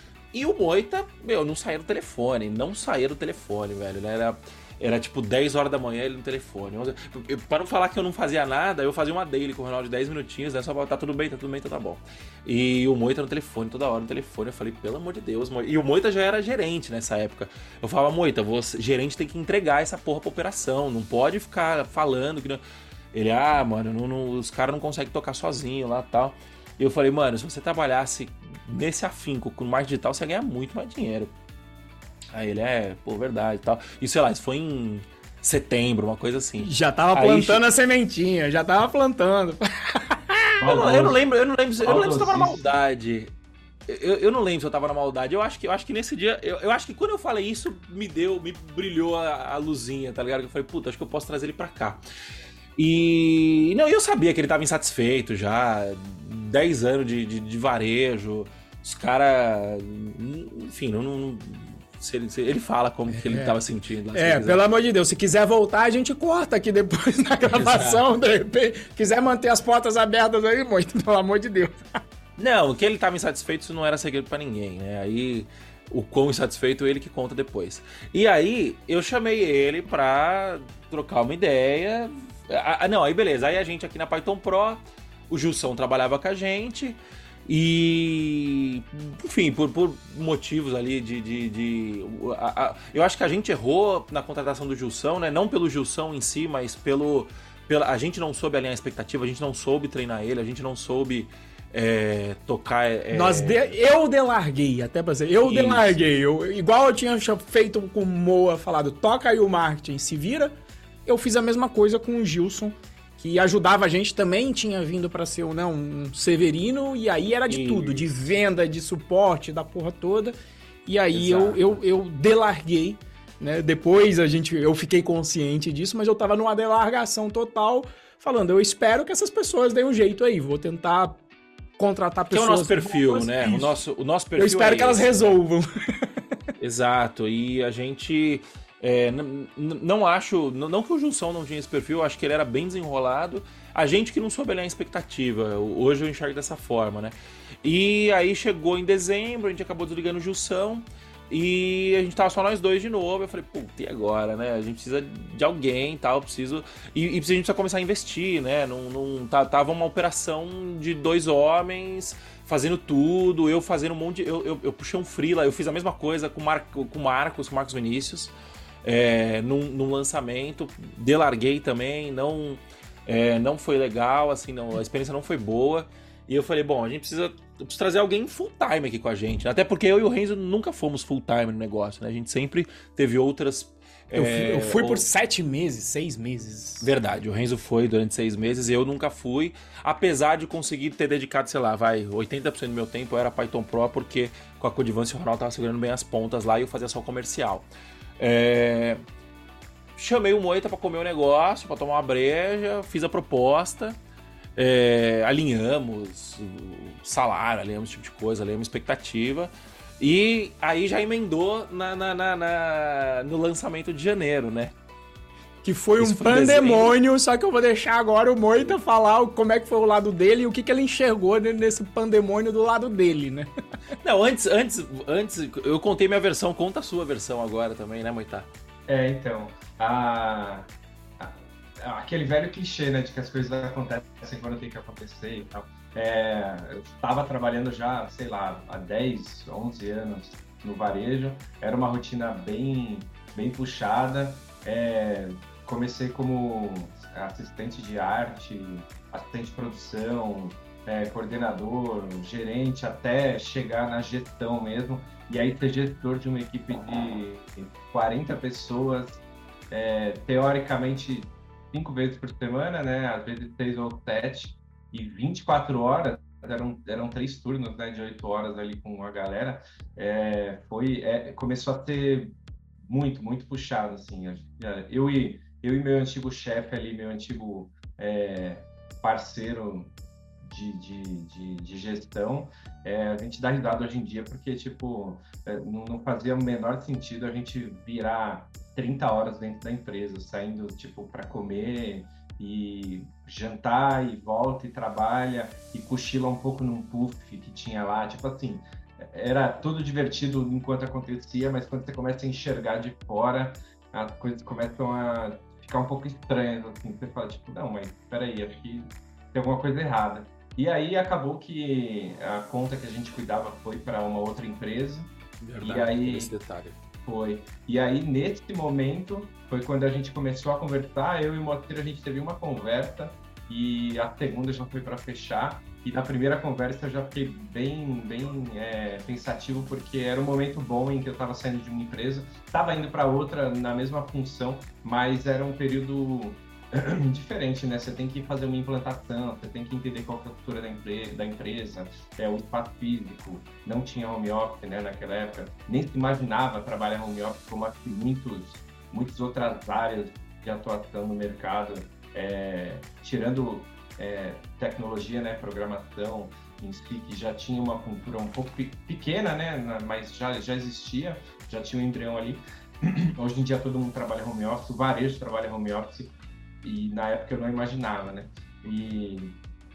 E o Moita, meu, não saía do telefone, não saía do telefone, velho. Era, era tipo 10 horas da manhã ele no telefone. Eu, para não falar que eu não fazia nada, eu fazia uma daily com o Ronaldo de 10 minutinhos, né? Só pra, tá tudo bem, tá tudo bem, então tá bom. E o Moita no telefone, toda hora no telefone. Eu falei, pelo amor de Deus, Moita. E o Moita já era gerente nessa época. Eu falava, Moita, você, gerente tem que entregar essa porra pra operação, não pode ficar falando que não ele, ah, mano, não, não, os caras não conseguem tocar sozinho lá tal. E eu falei, mano, se você trabalhasse nesse afinco com marketing digital, você ia ganhar muito mais dinheiro. Aí ele, é, pô, verdade e tal. E sei lá, isso foi em setembro, uma coisa assim. Já tava Aí, plantando a sementinha, já tava plantando. eu, não, eu, não, lembro, eu não lembro, eu não lembro se tava na maldade. Eu, eu, não lembro se eu tava na maldade. Eu acho que, eu acho que nesse dia. Eu, eu acho que quando eu falei isso, me deu, me brilhou a, a luzinha, tá ligado? Eu falei, puta, acho que eu posso trazer ele pra cá. E não, eu sabia que ele estava insatisfeito já, 10 anos de, de, de varejo, os caras. Enfim, não, não se ele, se ele, fala como que ele estava é. sentindo. é, pelo amor de Deus, se quiser voltar, a gente corta aqui depois na gravação, de repente. Quiser manter as portas abertas aí, muito, pelo amor de Deus. Não, que ele estava insatisfeito, isso não era segredo para ninguém, né? Aí o quão insatisfeito ele que conta depois. E aí eu chamei ele pra trocar uma ideia, ah, não, aí beleza. Aí a gente aqui na Python Pro, o Gilson trabalhava com a gente. E, enfim, por, por motivos ali de. de, de a, a, eu acho que a gente errou na contratação do Gilson, né? Não pelo Gilson em si, mas pelo. Pela, a gente não soube alinhar a expectativa, a gente não soube treinar ele, a gente não soube é, tocar. É... Nós de, eu delarguei, até pra dizer, eu Isso. delarguei. Eu, igual eu tinha feito com o Moa, falado, toca aí o marketing, se vira eu fiz a mesma coisa com o Gilson, que ajudava a gente também, tinha vindo para ser né, um Severino, e aí era de e... tudo, de venda, de suporte, da porra toda. E aí eu, eu, eu delarguei, né? Depois a gente, eu fiquei consciente disso, mas eu tava numa delargação total, falando, eu espero que essas pessoas deem um jeito aí, vou tentar contratar pessoas. Que é o nosso perfil, né? O nosso, o nosso perfil. Eu espero é que elas resolvam. Exato. E a gente é, não acho. Não que o Junção não tinha esse perfil, acho que ele era bem desenrolado. A gente que não soube olhar a expectativa. Hoje eu enxergo dessa forma, né? E aí chegou em dezembro, a gente acabou desligando o Junção. E a gente tava só nós dois de novo. Eu falei, puta, e agora, né? A gente precisa de alguém tal, preciso. E, e a gente precisa começar a investir, né? Não, tava uma operação de dois homens fazendo tudo, eu fazendo um monte de. Eu, eu, eu puxei um freela, eu fiz a mesma coisa com, Mar, com o Marcos, com o Marcos Vinícius é, num, num, lançamento, delarguei também, não, é, não foi legal, assim, não, a experiência não foi boa. E eu falei, bom, a gente precisa, precisa trazer alguém full time aqui com a gente. Até porque eu e o Renzo nunca fomos full time no negócio, né? A gente sempre teve outras. Eu fui, é, eu fui por sete meses, seis meses. Verdade, o Renzo foi durante seis meses, eu nunca fui, apesar de conseguir ter dedicado, sei lá, vai, 80% do meu tempo era Python Pro, porque com a Codivance o Ronaldo tava segurando bem as pontas lá e eu fazia só o comercial. É... Chamei o Moita para comer um negócio, para tomar uma breja, fiz a proposta, é... alinhamos salário, alinhamos esse tipo de coisa, alinhamos expectativa. E aí já emendou na, na, na no lançamento de janeiro, né? Que foi um pandemônio, só que eu vou deixar agora o Moita falar como é que foi o lado dele e o que, que ele enxergou nesse pandemônio do lado dele, né? Não, antes, antes, antes, eu contei minha versão, conta a sua versão agora também, né, Moita? É, então, a, a, aquele velho clichê, né, de que as coisas acontecem quando tem que acontecer e tal. é, eu estava trabalhando já, sei lá, há 10, 11 anos no varejo. Era uma rotina bem, bem puxada. É, comecei como assistente de arte, assistente de produção, é, coordenador, gerente, até chegar na gestão mesmo. E aí ser gestor de uma equipe de 40 pessoas, é, teoricamente cinco vezes por semana, né? Às vezes seis ou sete, e 24 horas, eram, eram três turnos né, de oito horas ali com a galera, é, foi, é, começou a ser muito, muito puxado, assim. Eu e, eu e meu antigo chefe ali, meu antigo é, parceiro de, de, de, de gestão, é, a gente dá risada hoje em dia porque, tipo, é, não, não, fazia o menor sentido a gente virar 30 horas dentro da empresa, saindo, tipo, para comer e jantar e volta e trabalha e cochila um pouco num puff que tinha lá, tipo assim, era tudo divertido enquanto acontecia, mas quando você começa a enxergar de fora, as coisas começam a ficar um pouco estranhas, assim, você fala, tipo, não, mas peraí, acho que tem alguma coisa errada. E aí acabou que a conta que a gente cuidava foi para uma outra empresa. Verdade, e aí esse detalhe. Foi. E aí, nesse momento, foi quando a gente começou a conversar. Eu e o Moacir, a gente teve uma conversa e a segunda já foi para fechar. E na primeira conversa eu já fiquei bem, bem é, pensativo, porque era um momento bom em que eu estava saindo de uma empresa, estava indo para outra na mesma função, mas era um período diferente, né? Você tem que fazer uma implantação, você tem que entender qual é a cultura da, empre da empresa, é o espaço físico, não tinha home office, né, naquela época, nem se imaginava trabalhar home office como muitos, muitas outras áreas de atuação no mercado, é, tirando é, tecnologia, né, programação em si, que já tinha uma cultura um pouco pequena, né, mas já, já existia, já tinha um embrião ali. Hoje em dia todo mundo trabalha home office, o varejo trabalha home office, e na época eu não imaginava, né? E,